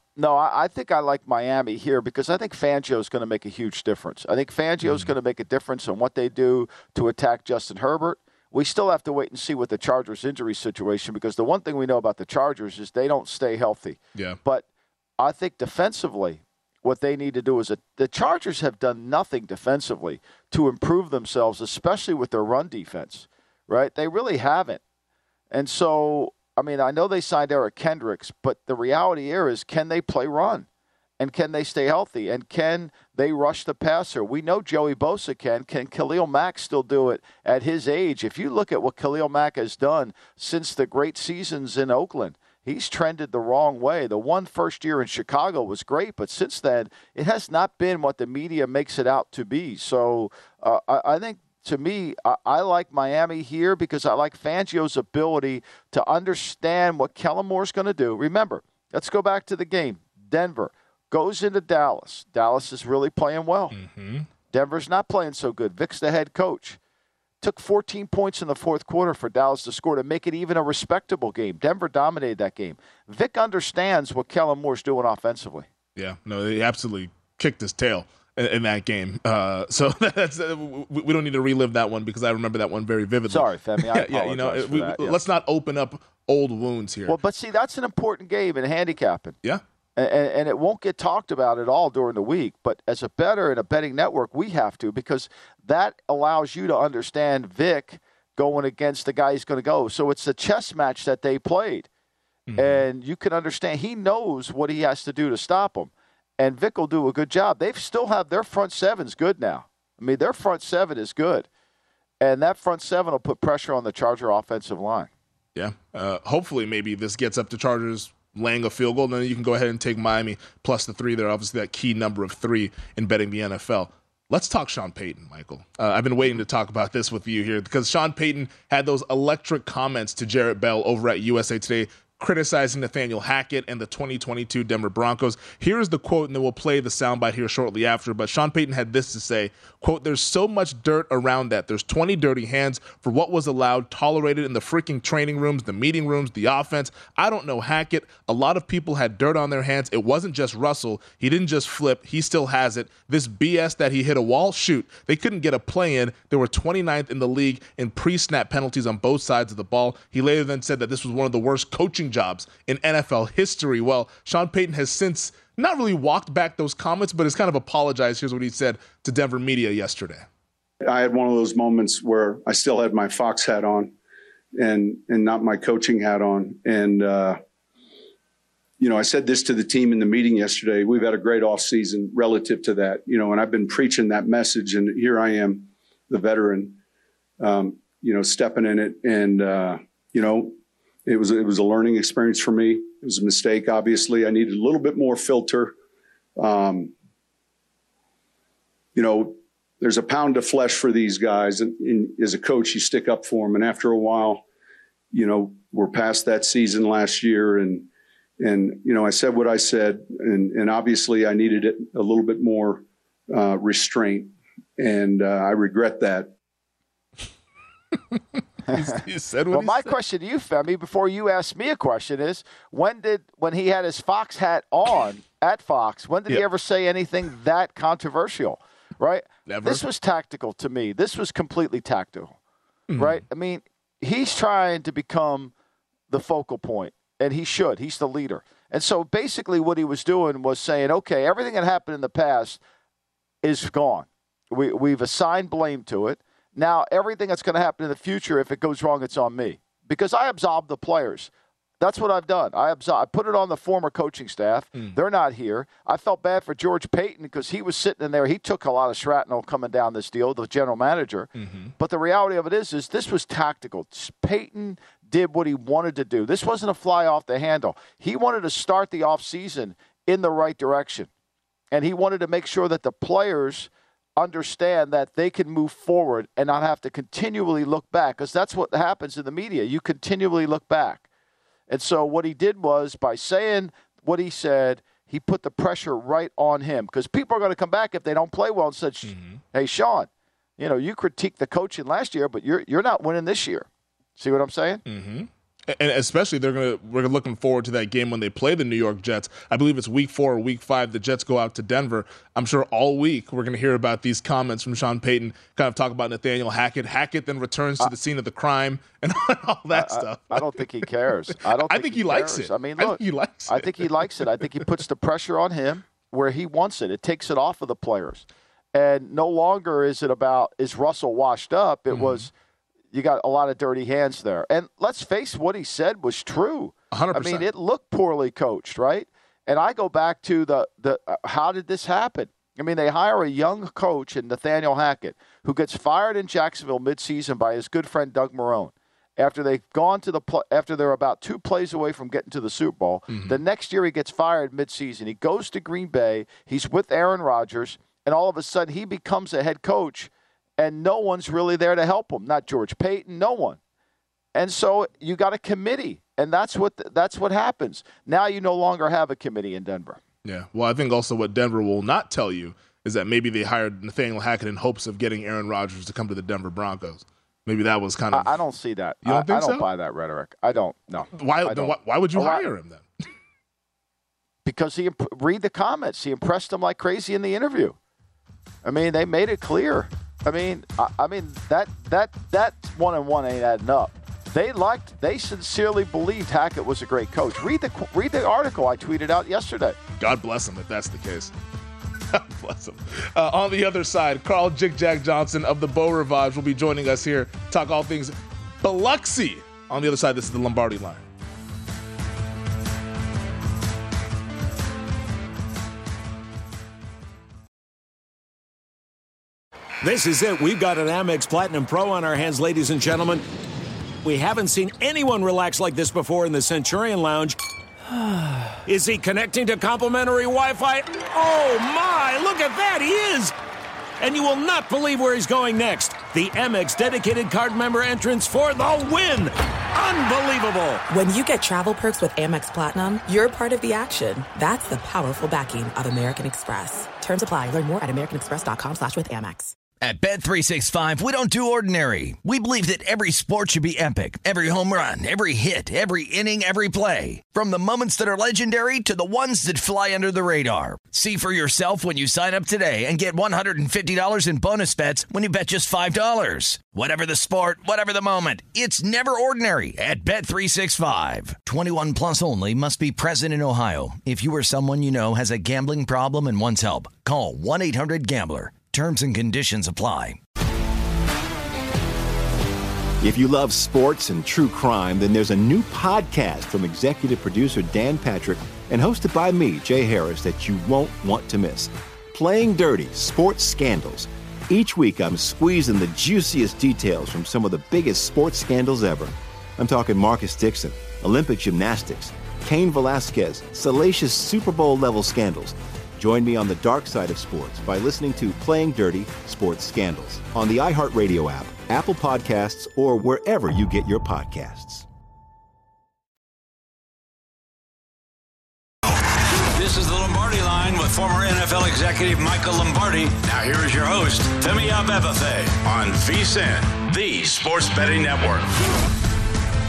No, I, I, think I like Miami here because I think Fangio is going to make a huge difference. I think Fangio is mm-hmm. going to make a difference in what they do to attack Justin Herbert. We still have to wait and see with the Chargers injury situation because the one thing we know about the Chargers is they don't stay healthy. Yeah. But I think defensively, what they need to do is a, the Chargers have done nothing defensively to improve themselves, especially with their run defense. Right? They really haven't. And so I mean, I know they signed Eric Kendricks, but the reality here is can they play run? And can they stay healthy? And can they rush the passer? We know Joey Bosa can. Can Khalil Mack still do it at his age? If you look at what Khalil Mack has done since the great seasons in Oakland, he's trended the wrong way. The one first year in Chicago was great, but since then, it has not been what the media makes it out to be. So uh, I, I think to me, I, I, like Miami here because I like Fangio's ability to understand what Kellen Moore's going to do. Remember, let's go back to the game. Denver goes into Dallas. Dallas is really playing well. Mm-hmm. Denver's not playing so good. Vic's the head coach. Took 14 points in the fourth quarter for Dallas to score to make it even a respectable game. Denver dominated that game. Vic understands what Kellen Moore's doing offensively. Yeah, no, he absolutely kicked his tail in, that game. Uh, so that's uh, we don't need to relive that one because I remember that one very vividly. Sorry, Femi. I yeah, you know, we, that, yeah. let's not open up old wounds here. Well, but see, that's an important game in handicapping. Yeah. And, and, it won't get talked about at all during the week. But as a better and a betting network, we have to because that allows you to understand Vic going against the guy he's going to go. So it's a chess match that they played. Mm-hmm. And you can understand he knows what he has to do to stop him and Vic will do a good job. They still have their front seven's good now. I mean, their front seven is good, and that front seven will put pressure on the Charger offensive line. Yeah, uh, hopefully, maybe this gets up to Chargers laying a field goal, and then you can go ahead and take Miami plus the three. They're obviously that key number of three in betting the NFL. Let's talk Sean Payton, Michael. Uh, I've been waiting to talk about this with you here because Sean Payton had those electric comments to Jarrett Bell over at USA Today criticizing Nathaniel Hackett and the 2022 Denver Broncos. Here's the quote, and then we'll play the soundbite here shortly after. But Sean Payton had this to say, quote, there's so much dirt around that. There's 20 dirty hands for what was allowed, tolerated in the freaking training rooms, the meeting rooms, the offense. I don't know Hackett. A lot of people had dirt on their hands. It wasn't just Russell. He didn't just flip. He still has it. This BS that he hit a wall, shoot. They couldn't get a play in. They were 29th in the league in pre-snap penalties on both sides of the ball. He later then said that this was one of the worst coaching jobs in NFL history. Well, Sean Payton has since not really walked back those comments, but has kind of apologized. Here's what he said to Denver media yesterday. I had one of those moments where I still had my Fox hat on and and not my coaching hat on. And uh, you know, I said this to the team in the meeting yesterday. We've had a great off season relative to that. You know, and I've been preaching that message, and here I am, the veteran, um, you know, stepping in it. And uh, you know, it was it was a learning experience for me. It was a mistake. Obviously, I needed a little bit more filter. Um, you know, there's a pound of flesh for these guys. And, and as a coach, you stick up for them. And after a while, you know, we're past that season last year. And, and, you know, I said what I said. And, and obviously I needed it a little bit more uh, restraint. And uh, I regret that. he said well, my said. question to you, Femi, before you ask me a question is when did when he had his Fox hat on at Fox, when did he ever say anything that controversial? Right? Never. This was tactical to me. This was completely tactical. Mm-hmm. Right? I mean, he's trying to become the focal point, and he should. He's the leader. And so basically what he was doing was saying, okay, everything that happened in the past is gone. We, we've assigned blame to it. Now, everything that's going to happen in the future, if it goes wrong, it's on me because I absolve the players. That's what I've done. I absolve, I put it on the former coaching staff. Mm. They're not here. I felt bad for George Paton because he was sitting in there. He took a lot of shrapnel coming down this deal, the general manager. Mm-hmm. But the reality of it is, is this was tactical. Payton did what he wanted to do. This wasn't a fly off the handle. He wanted to start the offseason in the right direction. And he wanted to make sure that the players – understand that they can move forward and not have to continually look back because that's what happens in the media. You continually look back. And so what he did was by saying what he said, he put the pressure right on him because people are going to come back if they don't play well and said, mm-hmm. "Hey, Sean, you know, you critiqued the coaching last year, but you're you're not winning this year." See what I'm saying? Mm-hmm and especially they're gonna we're looking forward to that game when they play the New York Jets. I believe it's week four or week five. The Jets go out to Denver. I'm sure all week we're gonna hear about these comments from Sean Payton, kind of talk about Nathaniel Hackett. Hackett then returns to the scene of the crime and all that I, stuff. I, I, don't think he cares. I don't. Think I think he, he likes it. I mean, look, I he likes it. I think he likes it. I think he puts the pressure on him where he wants it. It takes it off of the players, and no longer is it about is Russell washed up. It mm-hmm. was you got a lot of dirty hands there. And let's face what he said was true. 100%. I mean, it looked poorly coached, right? And I go back to the the uh, how did this happen? I mean, they hire a young coach in Nathaniel Hackett who gets fired in Jacksonville midseason by his good friend Doug Marrone. After they've gone to the pl- after they're about two plays away from getting to the Super Bowl, mm-hmm. the next year he gets fired midseason. He goes to Green Bay. He's with Aaron Rodgers, and all of a sudden he becomes a head coach and no one's really there to help him. Not George Paton, no one. And so you got a committee, and that's what that's what happens. Now you no longer have a committee in Denver. Yeah. Well, I think also what Denver will not tell you is that maybe they hired Nathaniel Hackett in hopes of getting Aaron Rodgers to come to the Denver Broncos. Maybe that was kind of. I, I don't see that. You don't I, think I don't so? buy that rhetoric. I don't. No. Why? don't. Why, why, would you oh, hire him then? because he read the comments. He impressed them like crazy in the interview. I mean, they made it clear. I mean, I, I mean that that that one and one ain't adding up. They liked, they sincerely believed Hackett was a great coach. Read the read the article I tweeted out yesterday. God bless him if that's the case. God bless him. Uh, on the other side, Carl Jick Jack Johnson of the Beau Rivage will be joining us here. Talk all things Biloxi. On the other side, this is the Lombardi line. This is it. We've got an Amex Platinum Pro on our hands, ladies and gentlemen. We haven't seen anyone relax like this before in the Centurion Lounge. Is he connecting to complimentary Wi Fi? Oh my, look at that, he is! And you will not believe where he's going next. The Amex dedicated card member entrance for the win! Unbelievable! When you get travel perks with Amex Platinum, you're part of the action. That's the powerful backing of American Express. Terms apply. Learn more at americanexpress.com slash with Amex. At Bet365, we don't do ordinary. We believe that every sport should be epic. Every home run, every hit, every inning, every play. From the moments that are legendary to the ones that fly under the radar. See for yourself when you sign up today and get $150 in bonus bets when you bet just $5. Whatever the sport, whatever the moment, it's never ordinary at Bet365. 21 plus only must be present in Ohio. If you or someone you know has a gambling problem and wants help, call 1-800-GAMBLER. Terms and conditions apply. If you love sports and true crime, then there's a new podcast from executive producer Dan Patrick and hosted by me, Jay Harris, that you won't want to miss. Playing Dirty Sports Scandals. Each week, I'm squeezing the juiciest details from some of the biggest sports scandals ever. I'm talking Marcus Dixon, Olympic gymnastics, Cain Velasquez, salacious Super Bowl level scandals Join me on the dark side of sports by listening to Playing Dirty Sports Scandals on the iHeartRadio app, Apple Podcasts, or wherever you get your podcasts. This is the Lombardi line with former NFL executive Michael Lombardi. Now here is your host, Femi Abebefe on VSIN, the Sports Betting Network.